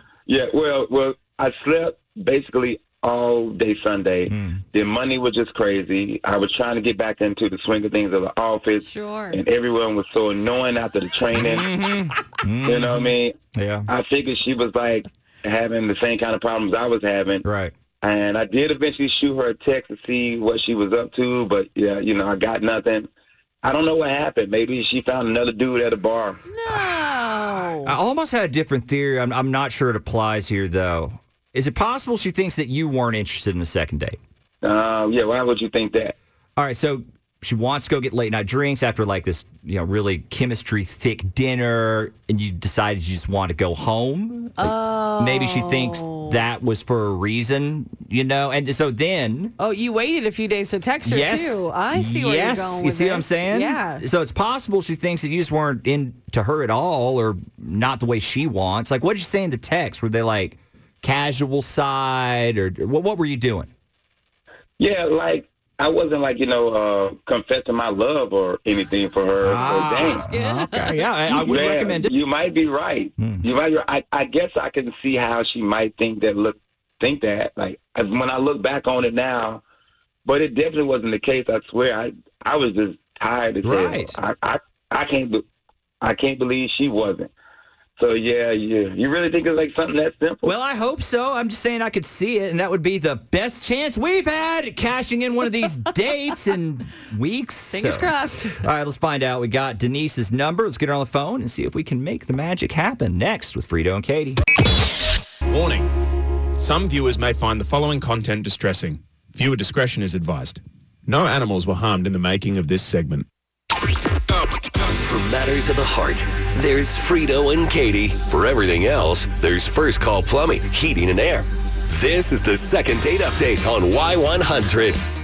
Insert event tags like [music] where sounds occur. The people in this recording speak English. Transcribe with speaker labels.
Speaker 1: [laughs]
Speaker 2: [laughs]
Speaker 3: yeah well well i slept basically all day sunday
Speaker 1: Hmm.
Speaker 3: the money was just crazy i was trying to get back into the swing of things of the office
Speaker 2: sure.
Speaker 3: and everyone was so annoying after the training. You know what I mean?
Speaker 1: yeah.
Speaker 3: I figured she was like having the same kind of problems I was having,
Speaker 1: Right.
Speaker 3: and I did eventually shoot her a text to see what she was up to, but yeah, you know, I got nothing. I don't know what happened. Maybe she found another dude at a bar.
Speaker 2: No.
Speaker 1: I almost had a different theory. I'm, I'm not sure it applies here though. Is it possible she thinks that you weren't interested in the second date?
Speaker 3: Uh, yeah, why would you think that?
Speaker 1: All right, so she wants to go get late night drinks after like this, you know, really chemistry thick dinner, and you decided you just want to go home. Like, Maybe she thinks
Speaker 2: Oh.
Speaker 1: that was for a reason, you know. And so then,
Speaker 2: Oh, you waited a few days to text her
Speaker 1: yes,
Speaker 2: too. I see where
Speaker 1: yes,
Speaker 2: you're going.
Speaker 1: you
Speaker 2: with
Speaker 1: see what I'm
Speaker 2: this.
Speaker 1: saying?
Speaker 2: Yeah.
Speaker 1: So it's possible she thinks that you just weren't into her at all, or not the way she wants. Like, what did you say in the text? Were they like casual side, or what? What were you doing?
Speaker 3: Yeah, like I wasn't like you know uh, confessing my love or anything for her. So, damn.
Speaker 1: Ah, Okay, yeah, I, I would
Speaker 3: Yeah,
Speaker 1: recommend it. Hmm.
Speaker 3: You might be right. You might. Be right. I, I guess I can see how she might think that. Look, think that. Like as- when I look back on it now, but it definitely wasn't the case. I swear. I I was just tired as
Speaker 1: Right.
Speaker 3: hell. I, I I can't. Be, I can't believe she wasn't. So yeah, you you really think it's like something that simple?
Speaker 1: Well, I hope so. I'm just saying I could see it, and that would be the best chance we've had at cashing in one of
Speaker 2: [laughs]
Speaker 1: these dates in weeks.
Speaker 2: Fingers
Speaker 1: So-
Speaker 2: crossed.
Speaker 1: All right, let's find out. We got Denise's number. Let's get her on the phone and see if we can make the magic happen next with Frito and Katie.
Speaker 4: Warning. Some viewers may find the following content distressing. Viewer discretion is advised. No animals were harmed in the making of this segment.
Speaker 5: For matters of the heart, there's Frito and Katie. For everything else, there's First Call Plumbing, Heating and Air. This is the second date update on Y100.